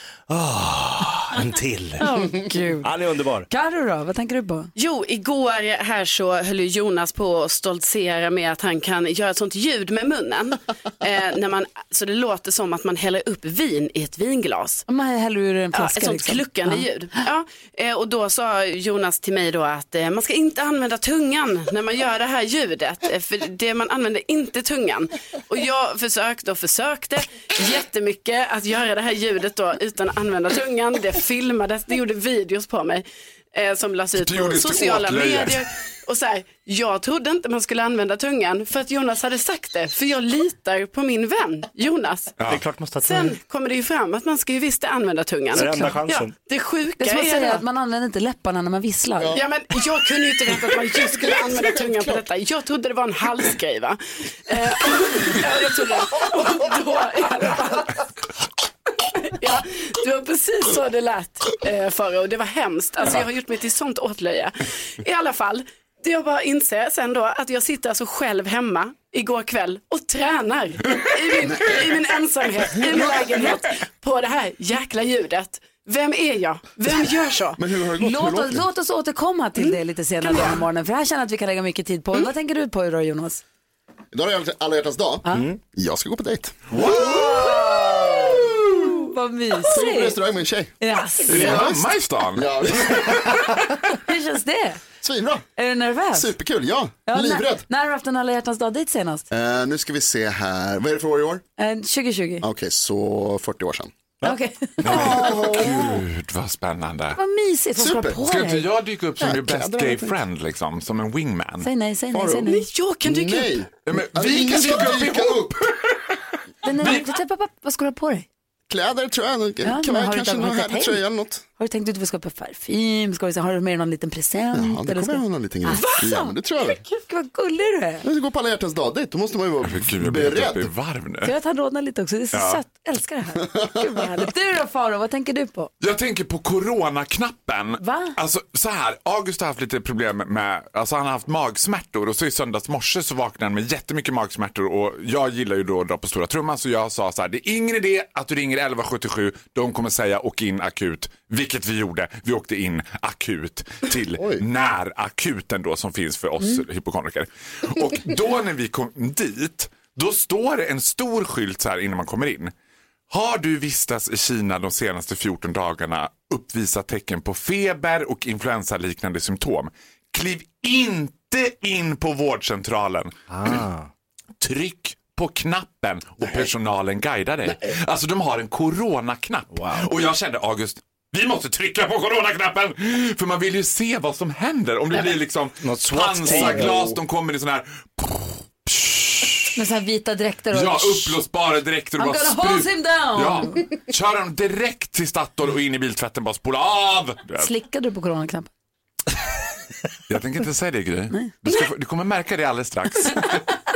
åh, en till. Gud. Han är underbar. Karo då, vad tänker du på? Jo, igår här så höll ju Jonas på att stoltsera med att han kan göra ett sånt ljud med munnen. Eh, när man, så det låter som att man häller upp vin i ett vinglas. Om man häller ur en Ja, flaska. ett sånt liksom. kluckande Ja. ljud. Ja, eh, och då sa Jonas till mig då att eh, man ska inte använda tungan när man gör det här ljudet. eh, För det man använder inte tungan. Och jag försökte och försökte jättemycket att göra det här ljudet då utan att använda tungan. Det filmades, det gjorde videos på mig. eh, Som lades ut Det på gjordes till sociala åtlöje. medier. Och så här, jag trodde inte man skulle använda tungan för att Jonas hade sagt det. För jag litar på min vän Jonas. Det är klart man ska ta Sen kommer det ju fram att man ska ju visst använda tungan. Det är enda chansen. Ja, det sjuka Det är som att är, säga det. att man använder inte läpparna när man visslar. Ja, men jag kunde ju inte veta att man just skulle använda tungan på detta. Jag trodde det var en halsgrej va? Eh, ja, jag trodde det. Och då, ja, det var precis så det lät eh, förra och det var hemskt. Alltså jag har gjort mig till sånt åtlöje. I alla fall, det jag bara inser sen då att jag sitter alltså själv hemma igår kväll och tränar i min, i min ensamhet, i min lägenhet på det här jäkla ljudet. Vem är jag? Vem gör så? Men hur har det gått? Hur Låt låter oss, det? låt oss återkomma till det lite senare den här morgonen, för det här känner jag att vi kan lägga mycket tid på. Mm. Vad tänker du på idag Jonas? Idag är det alla hjärtans dag. Mm. Jag ska gå på dejt. Vad Jag går på mysigt. restaurang med en tjej. Yes. Är din mamma i stan? Ja. Hur känns det? Svinbra. Är du nervös? Superkul, ja. Ja, Livrädd. När, när har du haft en alla hjärtans dag dit senast? Eh, nu ska vi se här. Vad är det för år i år? Eh, 2020? Okej, så 40 år sedan. Okej. Gud vad spännande. Vad mysigt, vad ska du Super. ha på Ska inte dig? jag dyka upp som Ja, your jag best drar gay inte. friend liksom, som en wingman? Säg nej, säg nej, Faro. säg nej. Nej, jag kan dyka upp. Nej, Ja, men Alltså, vi ingen kan ska dyka upp dyka upp. Men, nej, nej, pappa, pappa, vad ska du ha på dig? Kläder tror jag, nog. men kan har man du kanske inte- någon har du inte härlig tänkt? tröja eller något. Har du tänkt ut vad du ska ha på parfym? Ska du, säga, har du med dig någon liten present? Ja, det Eller ska... kommer jag ha någon liten grej. Ja, men det tror jag. väl. Gud, vad gullig du är. Jag ska gå på alla hjärtans dag dit, då måste man ju vara Gud, jag blir helt uppe i beredd. varv nu. Jag vet att han rodnar lite också, det är så Ja. sött. Älskar det här. Gud vad härligt. Du då Faro, vad tänker du på? Jag tänker på coronaknappen. Va? Alltså så här, August har haft lite problem med, alltså han har haft magsmärtor och så i söndags morse så vaknade han med jättemycket magsmärtor och jag gillar ju då att dra på stora trumman så jag sa så här, det är ingen idé att du ringer 1177, de kommer säga åk in akut, vilket vi gjorde. Vi åkte in akut till Oj. närakuten då som finns för oss hypokondriker. Och då när vi kom dit, då står det en stor skylt så här innan man kommer in. Har du vistats i Kina de senaste 14 dagarna, uppvisat tecken på feber och influensaliknande symptom, kliv inte in på vårdcentralen. Ah. Tryck på knappen och personalen guidar dig. Alltså de har en coronaknapp. Och jag kände August, vi måste trycka på coronaknappen! För man vill ju se vad som händer. Om det blir liksom Något SWAT-team. pansarglas, de kommer i sån här Med så här vita dräkter och... Ja, uppblåsbara dräkter och I'm bara gonna hold him down! Ja, kör dem direkt till Statoil och in i biltvätten, bara spola av! Slickade du på coronaknappen? Jag tänker inte säga det Gry. Du, ska, få- du kommer märka det alldeles strax.